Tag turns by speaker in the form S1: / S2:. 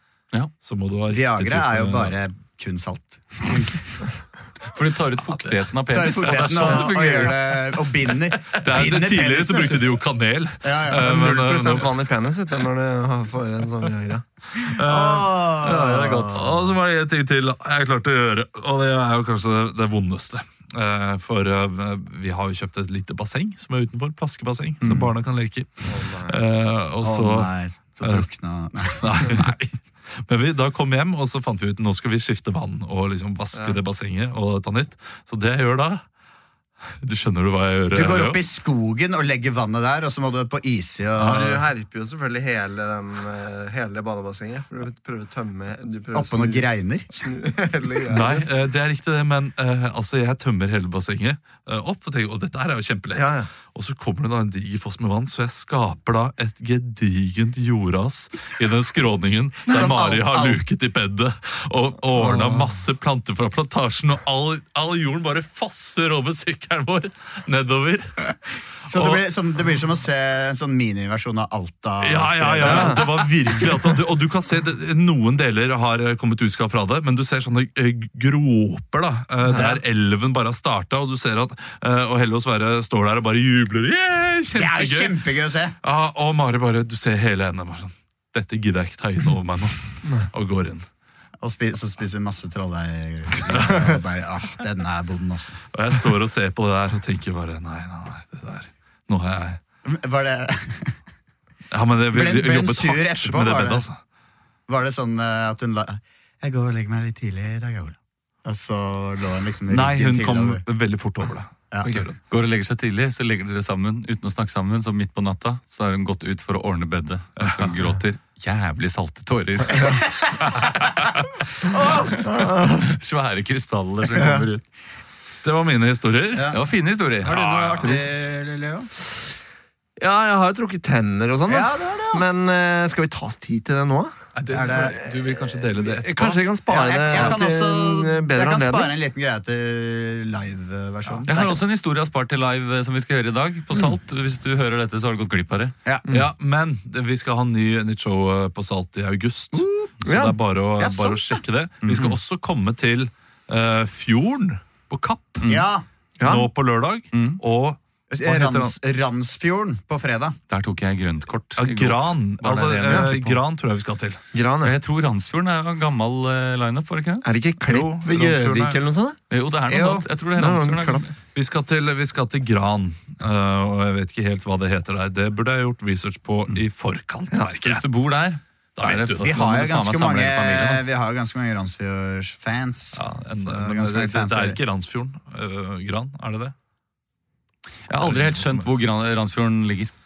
S1: Ja.
S2: Så må du ha riktig
S3: Viagra er jo
S2: type-
S3: bare kun salt.
S1: For du tar ut fuktigheten av
S3: Tar
S1: penis. og Det er
S3: poteten
S1: sånn
S3: og,
S1: det
S3: og, gjør
S1: fungerer.
S3: det, og binder.
S2: Det er,
S3: binder
S2: tidligere
S3: penisen,
S2: så brukte
S3: vet du.
S2: de jo kanel.
S3: ja, ja.
S2: Eh, men, eh,
S4: 0
S2: nå-
S4: vann i penis vet du, når du har- får en sånn greie.
S3: Åh.
S2: Og så var det en ting til jeg klarte å gjøre, og det er jo kanskje det, det vondeste. Eh, For eh, vi har jo kjøpt et lite basseng som er utenfor, plaskebasseng, som barna kan leke i. Eh, Og
S3: Å
S2: så
S3: nei, så drukna Nei.
S2: Nei. Men vi, da kom vi hjem, og så fant vi ut nå skal vi skifte vann og liksom vaske det bassenget. og ta nytt. Så det jeg gjør da Du skjønner du hva jeg gjør?
S3: Du går opp i skogen og legger vannet der, og så må du på issida.
S4: Du herper jo selvfølgelig hele, den, eh, hele badebassenget. For du prøver å tømme du prøver å
S3: Oppå noen
S4: snu-
S3: greiner.
S4: snu hele greia.
S2: Nei, eh, det er riktig det, men eh, altså, jeg tømmer hele bassenget eh, opp og tenker, å, dette her er jo kjempelett.
S4: Ja, ja.
S2: Og så kommer det da en diger foss med vann, så jeg skaper da et gedigent jordras i den skråningen der
S3: Som
S2: Mari
S3: alt-
S2: har
S3: alt.
S2: luket i bedet og ordna masse planter fra plantasjen, og all, all jorden bare fosser over sykkelen vår nedover.
S3: Så det
S2: Og-
S3: blir, som, det blir som å se en sånn miniversjon av Alta.
S2: Ja, ja, ja, det var virkelig at det, Og du kan se, det, noen deler har eh, kommet utskadd fra det, men du ser sånne eh, groper da, eh, der elven bare har starta, og du ser at eh, og Helle og Sverre står der og bare jubler.
S3: Det er
S2: Yeah,
S3: jo
S2: kjempegøy!
S3: kjempegøy å se!
S2: ja, og Mari bare, du ser hele henne bare sånn, dette gidder jeg ikke ta inn over meg nå, og går inn.
S3: Og spi, så spiser vi masse trolldeig. og bare, Ah, den er vond, altså.
S2: Og jeg står og ser på det der og tenker bare, nei, nei, nei, det der, nå har jeg,
S3: Var det,
S2: ja, men det, vi,
S3: Ble- ble
S2: vi
S3: hun
S2: jobbet
S3: sur
S2: hardt
S3: etterpå,
S2: med det
S3: var det?
S2: bedet, altså.
S3: var det sånn eh, at hun la Jeg går og legger meg litt tidlig i dag, jeg, Ola. Og så lå hun liksom i
S2: Nei,
S3: ryggen
S2: hun
S3: til,
S2: kom
S3: og-
S2: veldig fort over det.
S3: ja.
S2: Det gjør hun.
S1: Går og legger seg tidlig, så legger dere sammen uten å snakke sammen. Så midt på natta så har hun gått ut for å ordne bedet. Så hun gråter jævlig salte tårer. Svære krystaller som kommer ut.
S2: Det var mine historier.
S3: Ja.
S1: Det var fine historier.
S3: Har du noe
S1: Ja,
S3: artig, Leo?
S4: Ja, jeg har jo trukket tenner og sånn, da.
S3: Ja, det har du, ja.
S4: Men eh, skal vi ta oss tid til det nå?
S2: Nei, Du,
S3: Er det-
S2: du vil kanskje dele det etterpå?
S4: Kanskje jeg
S3: Ja,
S4: kan spare
S3: jeg, jeg kan
S4: det
S3: også
S4: til en eh,
S3: jeg
S4: bedre
S3: kan spare
S4: anledning?
S3: en liten greie til liveversjonen.
S1: Jeg har også en historie jeg har spart til live eh, som vi skal høre i dag. På Salt. Hvis du hører dette, så har du gått glipp av det.
S3: Ja.
S2: Ja, men vi skal ha ny, nytt show eh, på Salt i august. Så
S4: ja.
S2: det er bare å,
S3: Ja,
S2: bare å sjekke det. Vi skal også komme til eh, Fjorden på Kapp
S3: Ja,
S4: Ja.
S2: nå på lørdag.
S1: Mm.
S2: Og eh, Hva heter
S3: Rans, Ransfjorden på fredag.
S1: Der tok jeg grønt kort.
S2: ja,
S1: i går.
S2: Gran.
S1: Var det
S2: Altså,
S1: det jeg
S2: eh,
S1: tenkte på?
S2: gran tror jeg vi skal til.
S4: Gran,
S1: Og
S4: ja.
S1: Jeg tror Randsfjorden er en gammel eh, lineup, var det ikke det?
S4: Er det ikke
S2: Jo,
S4: Klipp ved
S2: Romsfjorden
S4: Gjøvik
S2: er-
S4: eller noe sånt? da?
S1: Jo, det er noe
S3: Jo.
S1: sånt. Jeg tror det er
S4: Nei,
S1: Randsfjorden.
S4: klapp.
S1: er-
S2: Vi skal til, vi skal til Gran, eh, og jeg vet ikke helt hva det heter der. Det burde jeg gjort research på i forkant. merker
S1: Hvis
S2: jeg.
S1: du bor der
S2: Da
S1: er
S2: vet
S1: det
S2: du
S3: Vi
S2: det.
S1: faen- da må
S3: har jo
S1: du faen meg
S3: ganske
S1: samle
S3: mange,
S1: hele familien, ass.
S3: vi har jo ganske mange Ransfjords-fans.
S2: Ja, en,
S3: Så det er
S2: men
S3: ganske
S2: det,
S3: mange
S2: det, det
S3: fans,
S2: er ikke Randsfjorden. eh, gran, er det det?
S1: altså. Jeg har aldri helt skjønt hvor Gran- Randsfjorden ligger.